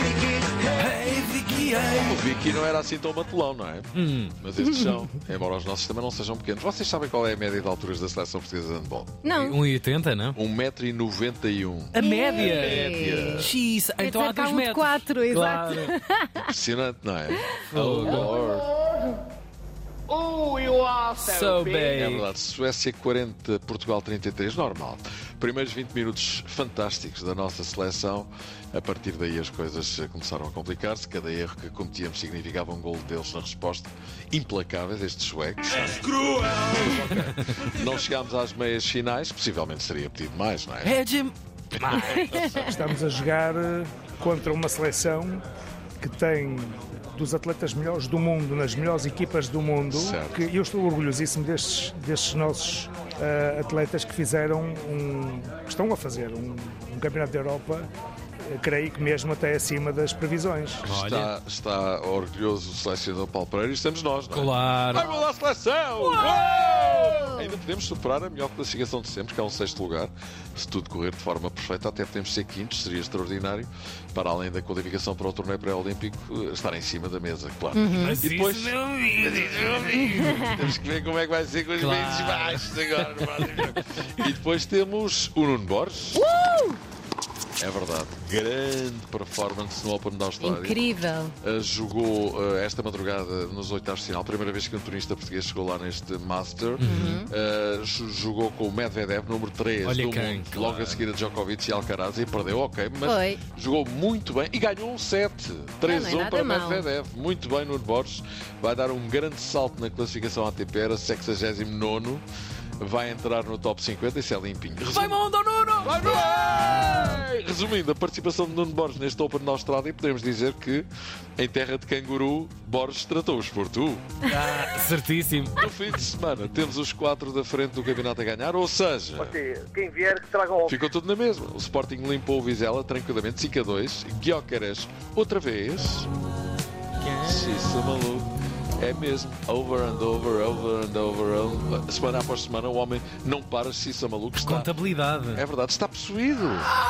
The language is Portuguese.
O Vicky não era assim tão matulão, não é? Mas estes são, embora os nossos também não sejam pequenos. Vocês sabem qual é a média de alturas da seleção portuguesa de handball? Não. 1,80, não? 1,91m. A média. Ei. X, então há dizer que há 2 um de metros. quatro, Claro. exato. Impressionante, não é? Oh, Lord. Oh, you are So É bem. verdade. Suécia 40, Portugal 33, normal. Primeiros 20 minutos fantásticos da nossa seleção. A partir daí as coisas eh, começaram a complicar-se. Cada erro que cometíamos significava um gol deles na resposta. Implacáveis estes suecos. é? Não chegámos às meias finais. Possivelmente seria pedido mais, não é? Hedgem. Estamos a jogar eh, contra uma seleção que tem dos atletas melhores do mundo, nas melhores equipas do mundo. Certo. Que eu estou orgulhosíssimo destes, destes nossos eh, atletas que fizeram um. que estão a fazer um, um campeonato da Europa, eh, creio que mesmo até acima das previsões. Está, está orgulhoso o selecionador Paulo Pereira e estamos nós, não é? Vai Claro. mudar a seleção! Gol! Ainda podemos superar a melhor classificação de sempre, que é um sexto lugar. Se tudo correr de forma perfeita, até podemos ser quintos, seria extraordinário. Para além da qualificação para o torneio pré-olímpico, eh, estar em cima da mesa, claro. Uhum. Mas E depois- isso, é um meu amigo. é um Temos que ver como é que vai ser com os Claro. países baixos agora. no próximo. e depois temos o Nuno Borges. É verdade, grande performance no Open da Austrália. Incrível. Uh, jogou uh, esta madrugada nos oitavos de final, primeira vez que um turista português chegou lá neste Uhum. Master. Uh, ju- jogou com o Medvedev, número 3 Olha do quem, mundo, claro. logo a seguir a Djokovic e Alcaraz, e perdeu, ok, mas Foi. é jogou muito bem e ganhou um 7. 3-1 nada para mau. Medvedev. Muito bem, Nuno Borges. Vai dar um grande salto na classificação ATP, era 69. Vai entrar no top 50, isso é limpinho. Vai, Mondo Nuno! Vai, vai! Resumindo, a participação de Nuno Borges neste Open na Austrália, podemos dizer que em terra de canguru, Borges tratou-os por tu. Ah, certíssimo. No fim de semana, temos os quatro da frente do campeonato a ganhar, ou seja, Quem vier que traga o ficou tudo na mesma. O Sporting limpou o Vizela tranquilamente 5 a 2. Guiocares outra vez. Xissa maluco. É mesmo, over and over, over and over, over. semana após semana, o homem não para, Xissa maluco. Está Contabilidade. é verdade, está possuído.